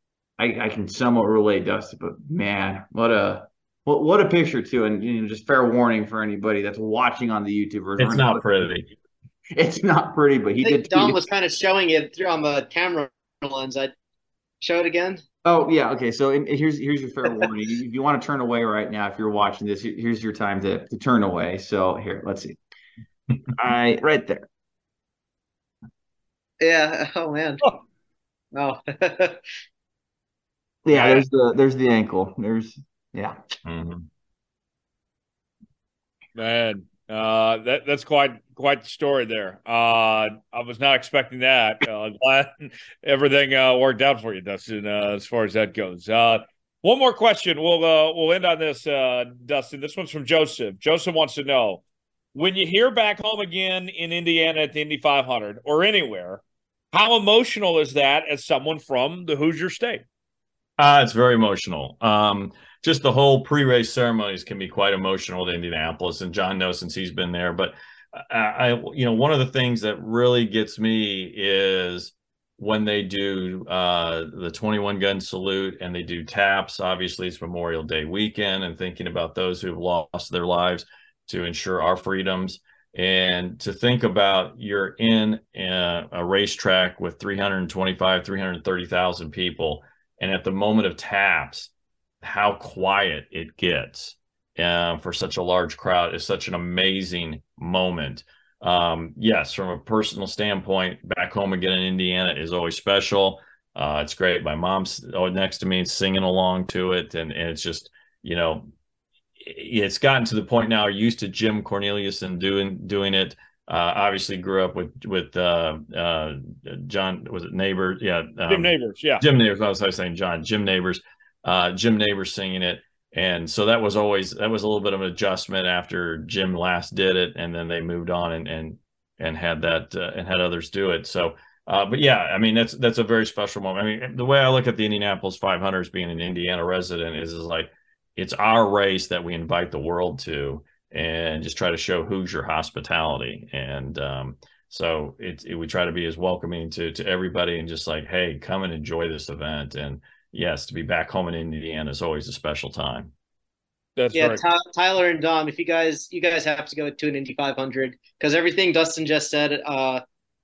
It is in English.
I, I can somewhat relate, Dustin. But man, what a what what a picture too, and you know, just fair warning for anybody that's watching on the YouTube version. It's not pretty. It's not pretty, but he did. Don was kind of showing it through on the camera lens. I show it again. Oh yeah, okay. So in, here's here's your fair warning. if you want to turn away right now, if you're watching this, here's your time to, to turn away. So here, let's see. All right, right there. Yeah. Oh man. Oh. oh. yeah. There's the there's the ankle. There's yeah. Mm-hmm. Man, uh, that that's quite quite the story there. Uh, I was not expecting that. Uh, glad everything uh, worked out for you, Dustin. Uh, as far as that goes. Uh, one more question. We'll uh, we'll end on this, uh, Dustin. This one's from Joseph. Joseph wants to know when you hear back home again in Indiana at the Indy 500 or anywhere. How emotional is that as someone from the Hoosier State? Uh, it's very emotional. Um, just the whole pre-race ceremonies can be quite emotional to Indianapolis, and John knows since he's been there. But I, I, you know, one of the things that really gets me is when they do uh, the 21 gun salute and they do taps. Obviously, it's Memorial Day weekend, and thinking about those who have lost their lives to ensure our freedoms. And to think about you're in a, a racetrack with 325, 330,000 people, and at the moment of taps, how quiet it gets uh, for such a large crowd is such an amazing moment. Um, yes, from a personal standpoint, back home again in Indiana is always special. Uh, it's great. My mom's next to me singing along to it, and, and it's just you know, it's gotten to the point now. Used to Jim Cornelison and doing doing it. Uh, obviously, grew up with with uh, uh, John. Was it Nabors? Yeah, um, Jim Nabors. Yeah, Jim Nabors. I was saying John. Jim Nabors uh, Jim Nabors singing it. And so that was always that was a little bit of an adjustment after Jim last did it, and then they moved on and and and had that uh, and had others do it. So, uh, but yeah, I mean that's that's a very special moment. I mean, the way I look at the Indianapolis 500 as being an Indiana resident is is like it's our race that we invite the world to, and just try to show Hoosier hospitality. And um, so it, it, we try to be as welcoming to to everybody, and just like, hey, come and enjoy this event. And yes, to be back home in Indiana is always a special time. That's yeah, right. Tyler and Dom, if you guys you guys have to go to an Indy 500 because everything Dustin just said, uh,